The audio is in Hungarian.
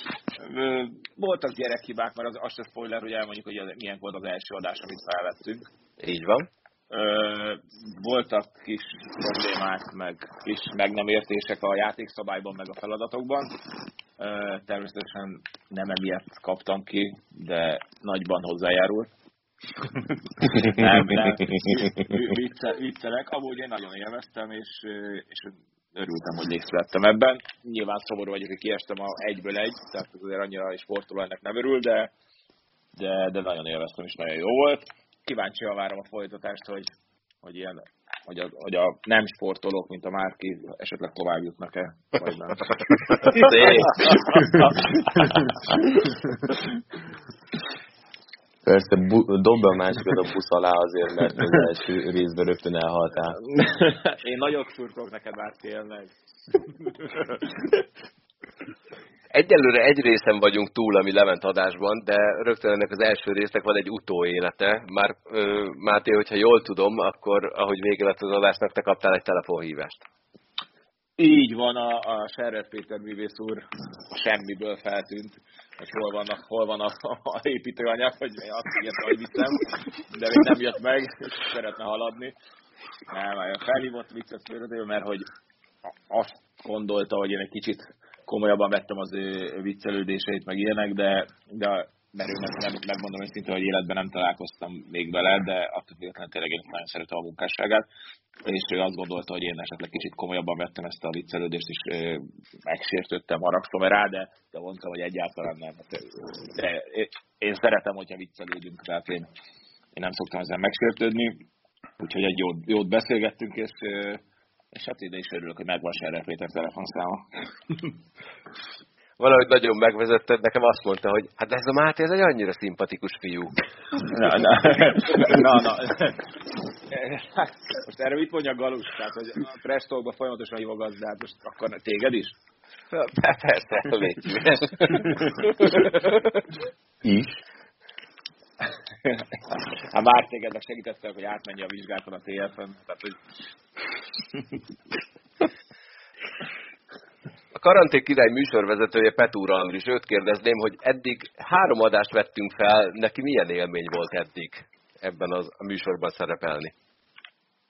Voltak gyerekhibák, mert az, az se spoiler, hogy elmondjuk, hogy milyen volt az első adás, amit felvettünk. Így van. voltak kis problémák, meg kis meg nem értések a játékszabályban, meg a feladatokban. Természetesen nem emiatt kaptam ki, de nagyban hozzájárult. nem, nem, viccelek. Amúgy én nagyon élveztem, és, és örültem, hogy részt vettem ebben. Nyilván szomorú vagyok, hogy kiestem a egyből egy, tehát azért annyira is sportoló ennek nem örül, de, de, de nagyon élveztem, és nagyon jó volt. Kíváncsian várom a folytatást, hogy, hogy ilyen hogy a, hogy a nem sportolók, mint a Márki, esetleg tovább jutnak-e, vagy nem. Persze, bu- dobd a másikat a busz alá azért, mert az első részben rögtön elhaltál. Én nagyot szurkolok neked, már tényleg. Egyelőre egy részen vagyunk túl, ami lement adásban, de rögtön ennek az első résznek van egy utóélete. Már ö, Máté, hogyha jól tudom, akkor ahogy vége lett az adásnak, te kaptál egy telefonhívást. Így van, a, a Serret Péter művész úr semmiből feltűnt, hogy hol, vannak, hol van a, a építőanyag, hogy azt írta, hogy viszem, de még nem jött meg, és szeretne haladni. Nem, felhívott viccet mert hogy azt gondolta, hogy én egy kicsit komolyabban vettem az ő viccelődéseit, meg ilyenek, de, de mert ő nem, nem, megmondom őszintén, hogy életben nem találkoztam még vele, de attól függetlenül tényleg én nagyon szeretem a munkásságát, és ő azt gondolta, hogy én esetleg kicsit komolyabban vettem ezt a viccelődést, és ö, megsértődtem, haragszom rá, de, de mondtam, hogy egyáltalán nem. De én szeretem, hogyha viccelődünk, tehát én, én nem szoktam ezzel megsértődni, úgyhogy egy jót, jót beszélgettünk, és és hát ide is örülök, hogy megvan Serre Péter telefonszáma. Valahogy nagyon megvezetted, nekem azt mondta, hogy hát ez a Máté, ez egy annyira szimpatikus fiú. Na, na, na, na. Most erre mit mondja Galus? Tehát, hogy a Prestolba folyamatosan hívogatsz, de hát most akkor téged is? Persze, légy szíves. Is? Hát már tégednek segítettek, hogy átmenj a vizsgáton a TF-en. Tehát, hogy... Karanték Király műsorvezetője Petúr Andris, őt kérdezném, hogy eddig három adást vettünk fel, neki milyen élmény volt eddig ebben az, a műsorban szerepelni?